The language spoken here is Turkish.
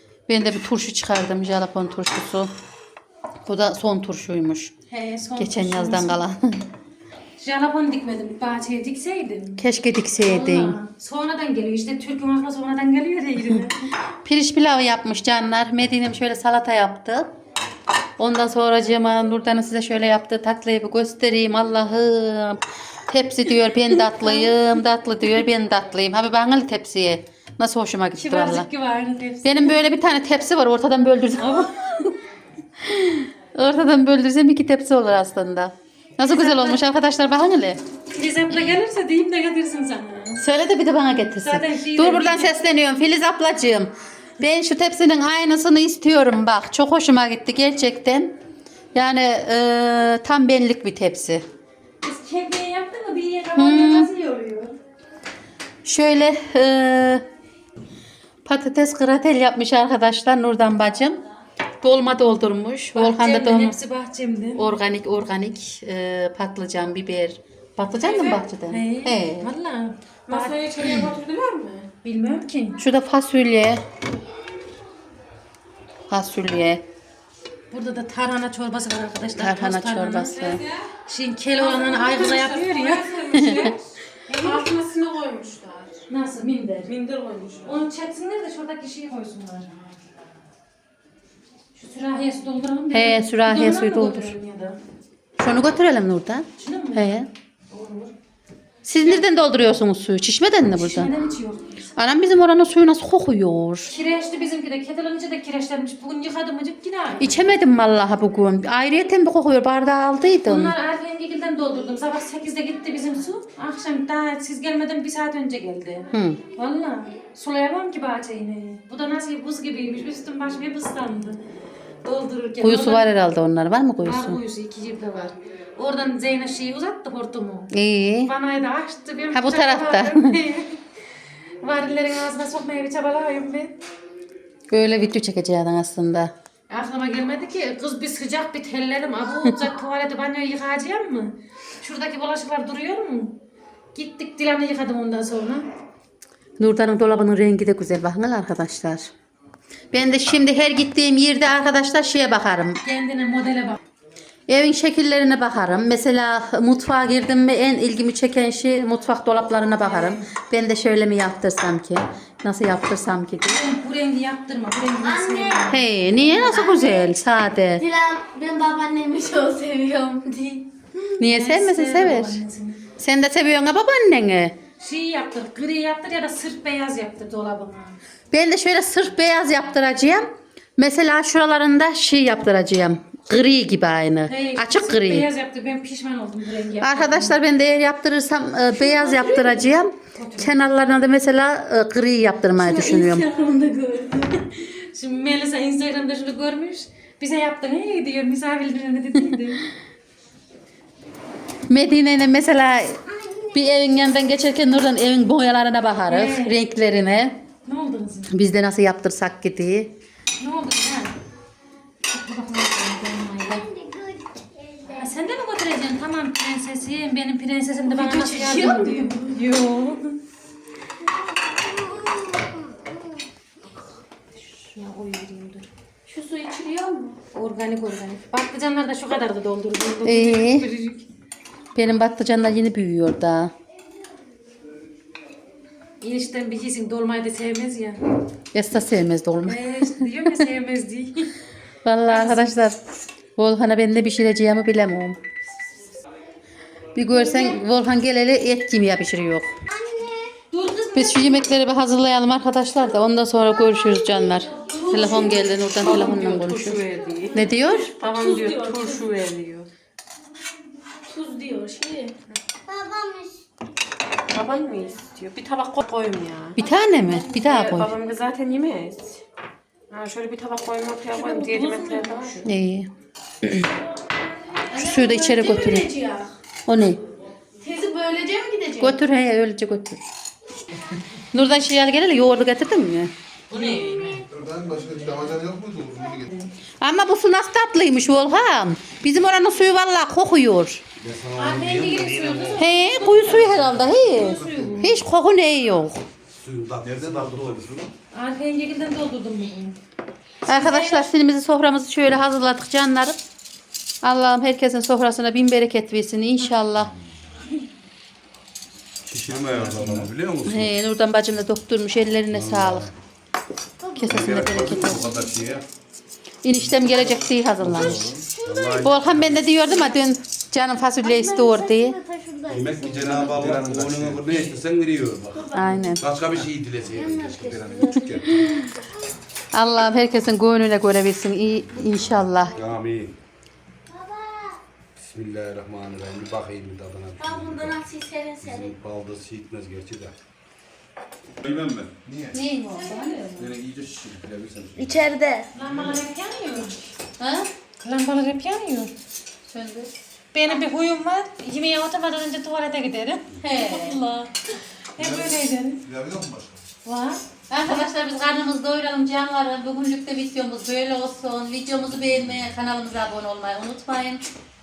Ben de bir turşu çıkardım jalapon turşusu. Bu da son turşuymuş. He, son Geçen turşumuz. yazdan kalan. Jalapon dikmedim. Bahçeye dikseydim. Keşke dikseydin. Aa, Sonradan geliyor. İşte Türk'ün aklı sonradan geliyor ya yerine. Pirinç pilavı yapmış canlar. Medine'm şöyle salata yaptı. Ondan sonra Cemal Nurdan'ın size şöyle yaptığı tatlıyı bir göstereyim. Allah'ım. Tepsi diyor ben tatlıyım. Tatlı diyor ben tatlıyım. Abi bana tepsiye. Nasıl hoşuma gitti valla. Kibarcık gibi aynı hepsi. Benim böyle bir tane tepsi var ortadan böldürsem. ortadan böldürsem iki tepsi olur aslında. Nasıl güzel olmuş arkadaşlar bakın hele. Filiz abla gelirse diyeyim de getirsin sana. Söyle de bir de bana getirsin. Zaten şey Dur buradan sesleniyorum Filiz ablacığım. Ben şu tepsinin aynısını istiyorum bak. Çok hoşuma gitti gerçekten. Yani e, tam benlik bir tepsi. Biz kekmeği yaptık mı bir yiye kabartma nasıl yoruyor? Şöyle e, patates gratel yapmış arkadaşlar Nurdan bacım. Dolma doldurmuş. Volkan da Bahçemden, dolma. hepsi bahçemden. Organik organik e, patlıcan, biber. Patlıcan da mı bahçeden? He. He. Valla. Masaya içeriye götürdüler mi? Bilmiyorum ki. Şurada fasulye. Fasulye. Burada da tarhana çorbası var arkadaşlar. Tarhana toz çorbası. Şimdi Keloğlan'ın aygıla yapıyor ya. Altına sine koymuşlar. Nasıl minder? Minder koymuşlar. Onu çeksinler de şuradaki şeyi koysunlar. Şu sürahiye su dolduralım. da- He, sürahiye suyu mı doldur. götürelim ya da? Şunu götürelim Nurdan. Şunu mu? He. Siz nereden dolduruyorsunuz suyu? Çişmeden mi buradan? Şişmeden içiyor. Anam bizim oranın suyu nasıl kokuyor? Kireçli bizimki de. Kettle'ın içi de kireçlenmiş. Bugün yıkadım acık yine aynı. İçemedim vallahi bugün. Ayrıyeten bir kokuyor. Bardağı aldıydım. Bunlar Arif Engegil'den doldurdum. Sabah 8'de gitti bizim su. Akşam daha siz gelmeden bir saat önce geldi. Hı. Valla sulayamam ki bahçeyi. Bu da nasıl buz gibiymiş. Üstüm başım hep ıslandı. Doldururken. Kuyusu Oradan- var herhalde onlar. Var mı Var kuyusu? kuyusu iki cibde var. Oradan Zeynep şeyi uzattı hortumu. İyi. Vanayı da açtı. Ben Ha, bu tarafta. Varillerin ağzına sokmaya bir çabalayayım ben. Böyle video çekeceğim aslında. Aklıma gelmedi ki kız bir sıcak bir telledim. Abu olacak tuvaleti banyoyu yıkayacağım mı? Şuradaki bulaşıklar duruyor mu? Gittik Dilan'ı yıkadım ondan sonra. Nurdan'ın dolabının rengi de güzel. Bakın arkadaşlar. Ben de şimdi her gittiğim yerde arkadaşlar şeye bakarım. Kendine modele bak. Evin şekillerine bakarım. Mesela mutfağa girdim mi en ilgimi çeken şey mutfak dolaplarına bakarım. Ben de şöyle mi yaptırsam ki? Nasıl yaptırsam ki diye. Bu rengi yaptırma. Bu rengi ben sevmiyorum. Hey niye nasıl güzel sade. Dilan ben babaannemi çok seviyorum diye. Niye sevmesin sever. babaannesini. Sen de seviyorsun ha babaanneni. Şey yaptır, gri yaptır ya da sırf beyaz yaptır dolabına. Ben de şöyle sırf beyaz yaptıracağım. Mesela şuralarında şey yaptıracağım. Gri gibi aynı. Hey, Açık gri. Beyaz yaptır. Ben pişman oldum bu rengi. Arkadaşlar ben de eğer yaptırırsam e, beyaz yaptıracağım. Kenarlarına da mesela e, gri yaptırmayı düşünüyorum. Instagram'da gördüm. Şimdi Melisa Instagram'da şunu görmüş. Bize yaptı ne diyor misafirlerine dediydi. Medine'yle mesela bir evin yanından geçerken oradan evin boyalarına bakarız. Evet. Renklerine. Ne oldu kızım? Biz de nasıl yaptırsak gidiyor. Ne oldu ya? Sen de mi götüreceksin? Tamam prensesim. Benim prensesim de bana nasıl yardım ediyor? Yok. Şuna koyayım dur. Şu su içiliyor mu? Organik organik. Patlıcanlar da şu kadar da doldurdum. Ee? Benim patlıcanlar yeni büyüyor daha. İnişten bir kesin dolmayı da sevmez ya. Yasta sevmez dolma. Ee, işte diyorum ya sevmez diye. Vallahi arkadaşlar Volkan'a ben ne pişireceğimi bilemem. Bir görsen Volkan geleli et yemeği pişiriyor. Dur kız. Biz şu yemekleri bir hazırlayalım arkadaşlar da ondan sonra görüşürüz canlar. Telefon geldi oradan telefonla konuşuyoruz. verdi. Ne diyor? Babam diyor turşu veriyor. Tuz diyor şey. Baban mı istiyor? Bir tabak koy- koyun ya. Bir tane mi? Bir daha koy. Babam da zaten yemez. Ha, şöyle bir tabak koyun ortaya koyayım. Diğer yemekler de var. İyi. Şu suyu da içeri. Gidecek. O ne? Teyze böylece mi gidecek? Götür he öylece götür. Nurdan şey al gel yoğurdu getirdin mi? Oradan başka bir damacana yok muydu? Bunu getir. Ama bu su nasıl tatlıymış Volkan. Bizim oranın suyu vallahi kokuyor. He kuyu suyu herhalde he. Hiç koku ne yok. Nereden aldın o suyu? Arka yengegilden doldurdum bugün. Arkadaşlar sinimizi soframızı şöyle hazırladık canlarım. Allah'ım herkesin sofrasına bin bereket versin inşallah. Pişirme ayarlamamı biliyor musun? He, Nurdan bacım da doktormuş ellerine sağlık. Kesesine bereket olsun. O kadar şeye. Eniştem gelecek diye hazırlanmış. Volkan ben de diyordum ha dün canım fasulye istiyor diye. Demek ki Cenab-ı Allah oğluna ne istesen veriyor bak. Aynen. Başka bir şey dileseydin keşke küçükken. Allah'ım herkesin gönlüne göre versin iyi inşallah. Amin. Bismillahirrahmanirrahim. Bir bakayım bir tadına. Bak bunda nasıl serin serin. Bizim baldız şişitmez gerçi de. Bilmem ben. Niye? Neyim o? Böyle iyice şişirip bilebilsem. İçeride. Lambalar hep yanıyor. Ha? Lambalar hep yanıyor. Söndü. Benim bir huyum var. Yemeğe oturmadan önce tuvalete giderim. He. Allah. Hep öyle giderim. Pilav yok mu başka? Var. Arkadaşlar biz karnımızı doyuralım canlarım. Bugünlük de videomuz böyle olsun. Videomuzu beğenmeyi, kanalımıza abone olmayı unutmayın.